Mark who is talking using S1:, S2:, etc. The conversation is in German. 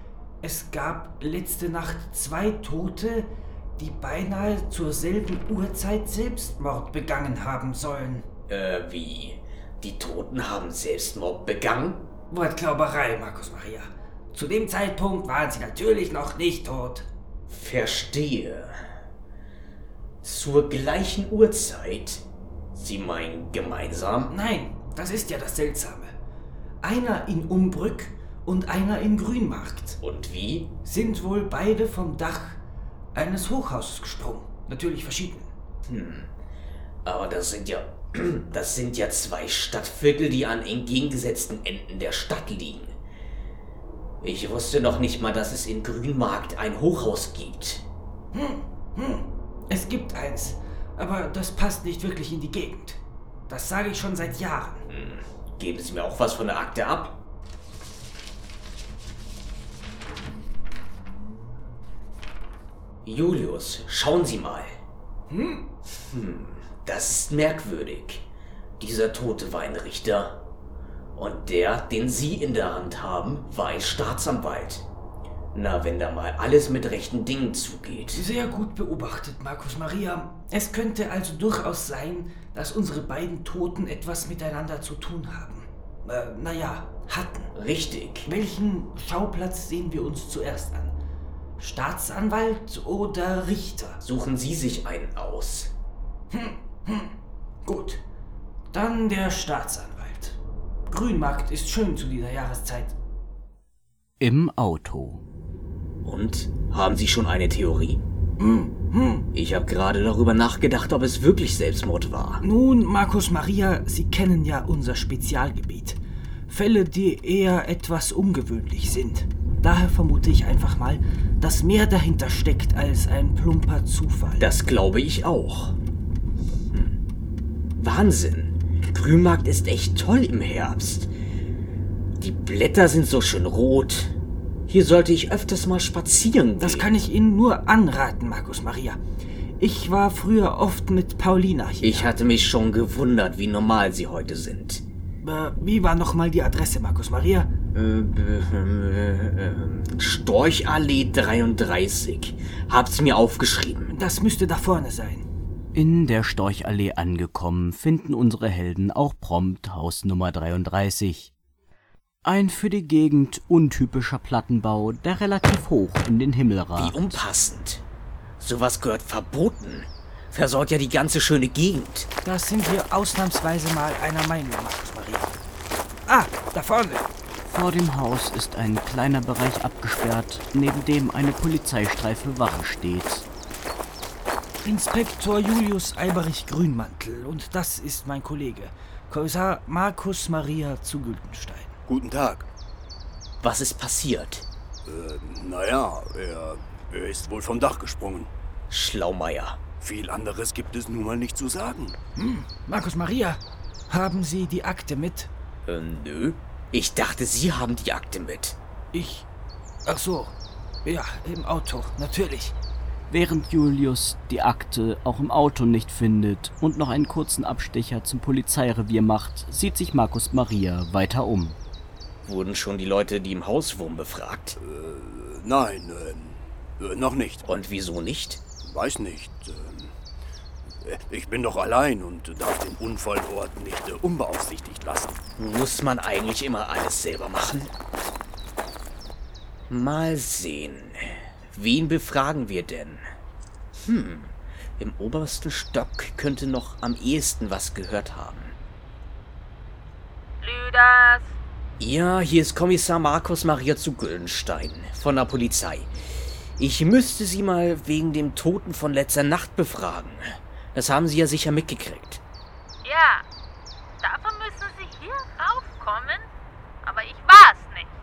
S1: es gab letzte Nacht zwei Tote, die beinahe zur selben Uhrzeit Selbstmord begangen haben sollen.
S2: Äh, wie? Die Toten haben Selbstmord begangen?
S1: Wortklauberei, Markus Maria. Zu dem Zeitpunkt waren sie natürlich noch nicht tot.
S2: Verstehe. Zur gleichen Uhrzeit? Sie meinen gemeinsam?
S1: Nein, das ist ja das Seltsame. Einer in Umbrück und einer in Grünmarkt
S2: Und wie?
S1: sind wohl beide vom Dach eines Hochhauses gesprungen. Natürlich verschieden.
S2: Aber das sind ja. Das sind ja zwei Stadtviertel, die an entgegengesetzten Enden der Stadt liegen. Ich wusste noch nicht mal, dass es in Grünmarkt ein Hochhaus gibt.
S1: Es gibt eins, aber das passt nicht wirklich in die Gegend. Das sage ich schon seit Jahren.
S2: Hm. Geben Sie mir auch was von der Akte ab? Julius, schauen Sie mal. Hm? Hm, das ist merkwürdig. Dieser Tote war ein Richter Und der, den Sie in der Hand haben, war ein Staatsanwalt. Na, wenn da mal alles mit rechten Dingen zugeht.
S1: Sehr gut beobachtet, Markus Maria. Es könnte also durchaus sein, dass unsere beiden Toten etwas miteinander zu tun haben. Äh, naja, hatten.
S2: Richtig.
S1: Welchen Schauplatz sehen wir uns zuerst an? Staatsanwalt oder Richter?
S2: Suchen Sie sich einen aus.
S1: Hm, hm. Gut. Dann der Staatsanwalt. Grünmarkt ist schön zu dieser Jahreszeit.
S3: Im Auto.
S2: Und haben Sie schon eine Theorie?
S1: Hm, hm.
S2: Ich habe gerade darüber nachgedacht, ob es wirklich Selbstmord war.
S1: Nun, Markus Maria, Sie kennen ja unser Spezialgebiet. Fälle, die eher etwas ungewöhnlich sind. Daher vermute ich einfach mal, dass mehr dahinter steckt als ein plumper Zufall.
S2: Das glaube ich auch. Hm. Wahnsinn. Grünmarkt ist echt toll im Herbst. Die Blätter sind so schön rot. Hier sollte ich öfters mal spazieren gehen.
S1: Das kann ich Ihnen nur anraten, Markus Maria. Ich war früher oft mit Paulina hier.
S2: Ich hatte mich schon gewundert, wie normal Sie heute sind.
S1: Äh, wie war nochmal die Adresse, Markus Maria?
S2: Äh, äh, äh, Storchallee 33. Hab's mir aufgeschrieben.
S1: Das müsste da vorne sein.
S3: In der Storchallee angekommen, finden unsere Helden auch prompt Haus Nummer 33. Ein für die Gegend untypischer Plattenbau, der relativ hoch in den Himmel ragt.
S2: Wie unpassend. Sowas gehört verboten. Versorgt ja die ganze schöne Gegend.
S1: Da sind wir ausnahmsweise mal einer Meinung, Markus Maria. Ah, da vorne.
S3: Vor dem Haus ist ein kleiner Bereich abgesperrt, neben dem eine Polizeistreife Wache steht.
S1: Inspektor Julius Alberich Grünmantel und das ist mein Kollege, Kommissar Markus Maria zu Güldenstein.
S4: Guten Tag.
S2: Was ist passiert?
S4: Äh, naja, er, er ist wohl vom Dach gesprungen.
S2: Schlaumeier.
S4: Viel anderes gibt es nun mal nicht zu sagen.
S1: Hm, Markus Maria, haben Sie die Akte mit?
S2: Äh, nö. Ich dachte, Sie haben die Akte mit.
S1: Ich. Ach so. Ja, im Auto, natürlich.
S3: Während Julius die Akte auch im Auto nicht findet und noch einen kurzen Abstecher zum Polizeirevier macht, sieht sich Markus Maria weiter um.
S2: Wurden schon die Leute, die im Haus wohnen, befragt?
S4: Äh, nein, äh, noch nicht.
S2: Und wieso nicht?
S4: Weiß nicht. Äh, ich bin doch allein und darf den Unfallort nicht äh, unbeaufsichtigt lassen.
S2: Muss man eigentlich immer alles selber machen? Mal sehen. Wen befragen wir denn? Hm, im obersten Stock könnte noch am ehesten was gehört haben.
S5: Lüders.
S2: Ja, hier ist Kommissar Markus Maria zu Güldenstein von der Polizei. Ich müsste Sie mal wegen dem Toten von letzter Nacht befragen. Das haben Sie ja sicher mitgekriegt.
S5: Ja, dafür müssen Sie hier raufkommen, aber ich war's nicht.